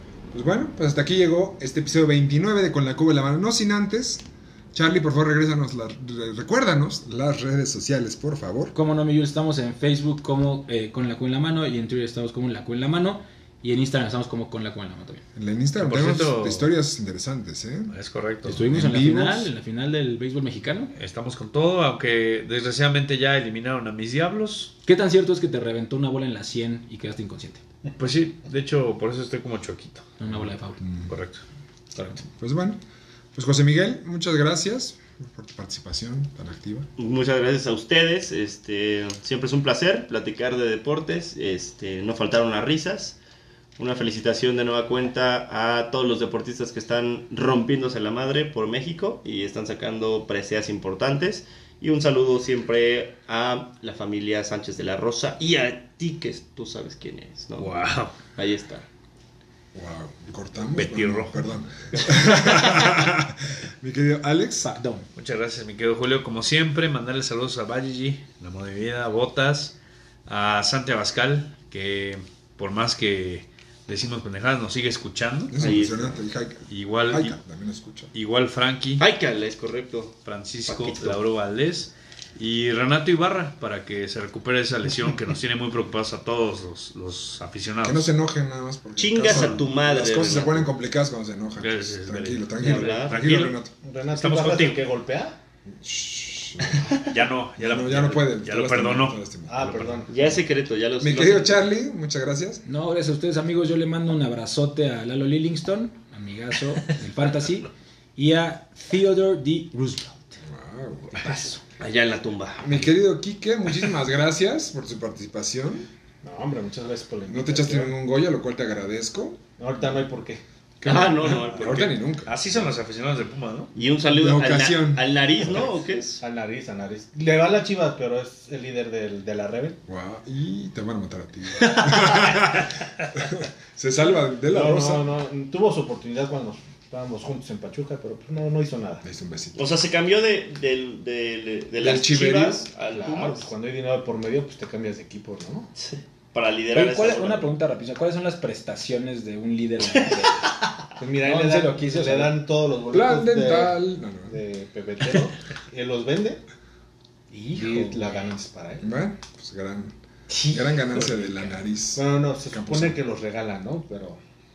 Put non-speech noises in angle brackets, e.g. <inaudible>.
Pues bueno, pues hasta aquí llegó este episodio 29 de Con la Cuba y la Mano. No sin antes, Charlie, por favor, regrésanos, la- re- recuérdanos las redes sociales, por favor. Como no, mi Jules, estamos en Facebook como eh, Con la Q en la Mano y en Twitter estamos como La Q en la Mano y en Instagram estamos como Con la Q en la Mano también. En la Instagram Por tenemos cierto- historias interesantes, ¿eh? Es correcto. Estuvimos En en la vivos. final, en la final del béisbol mexicano. Estamos con todo, aunque desgraciadamente ya eliminaron a mis diablos. ¿Qué tan cierto es que te reventó una bola en la 100 y quedaste inconsciente? Pues sí, de hecho, por eso estoy como choquito. Una bola de foul. Correcto. Correcto. Pues bueno, pues José Miguel, muchas gracias por tu participación tan activa. pues, Muchas gracias a ustedes. Este, siempre es un placer platicar de deportes. Este, no faltaron las risas. Una felicitación de nueva cuenta a todos los deportistas que están rompiéndose la madre por México y están sacando preseas importantes. Y un saludo siempre a la familia Sánchez de la Rosa y a ti que tú sabes quién eres, ¿no? Wow. Ahí está. Wow, cortamos. Petirrojo. Perdón. <laughs> Mi querido Alex. Perdón. Muchas gracias, mi querido Julio. Como siempre, mandarle saludos a Valle, la moda de vida, a Botas, a Santi Abascal, que por más que decimos pendejadas, nos sigue escuchando. Es Ahí impresionante, el Haika. Igual, Haika también escucha. igual Frankie, Ay, Carla, es correcto. Francisco, Paquito. Lauro Valdés y Renato Ibarra, para que se recupere esa lesión que nos tiene muy preocupados a todos los, los Que no aficionados. se enojen nada más. Porque Ah. Chingas en casa a tu madre, Las cosas se Renato. ponen complicadas cuando se enojan. Es- es- tranquilo, es- tranquilo. ni Tranquilo, hablar. Renato. Renato, Estamos ¿vas a contigo. el que golpea? Shh. Ya no, ya, la- no, ya no puede. Ya lo perdonó. Ah, perdón. Ya es secreto, ya los Mi querido Charlie, muchas gracias. No, gracias a ustedes, amigos. Yo le mando un abrazote a Lalo Lillingston, amigazo del Fantasy, y a Theodore D. Roosevelt. Wow. Paso. Allá en la tumba. Ah, Mi querido Quique, muchísimas gracias por su participación. No, hombre, muchas gracias por la No te echaste invitación. ningún Goya, lo cual te agradezco. Ahorita no hay por qué. Ah, no, no. ¿por Ahorita qué? ni Ah. nunca. Así son los aficionados de Pumas, ¿no? Y un saludo La al, na- ocasión. al nariz, ¿no? ¿O qué es? Al nariz, al nariz. Le va a las chivas, pero es el líder del, de la Rebel. Guau, y te van a matar a ti. <laughs> Se salva de la no, rosa. no, no. Tuvo su oportunidad cuando estábamos juntos en Pachuca, pero pues, no, no hizo nada. Le hice un besito. O sea, se cambió de, del- del- de las chiverío? chivas al Claro, Pumas pues, cuando hay dinero por medio, pues te cambias de equipo, ¿no? para liderar Oye, esa ¿cuál- ola. una pregunta rápida. ¿Cuáles son las prestaciones de un líder? <laughs> Pues mira, ahí No, le, se dan, lo quiso, le se lo- dan todos los boletos Plan Pues de- dental. No, no. de pepetero. Él los vende y la ganancia para él. Bueno, pues gran, gran ganancia de la nariz. Bueno, no, se supone Campuzano. que los regalan, ¿no? Pero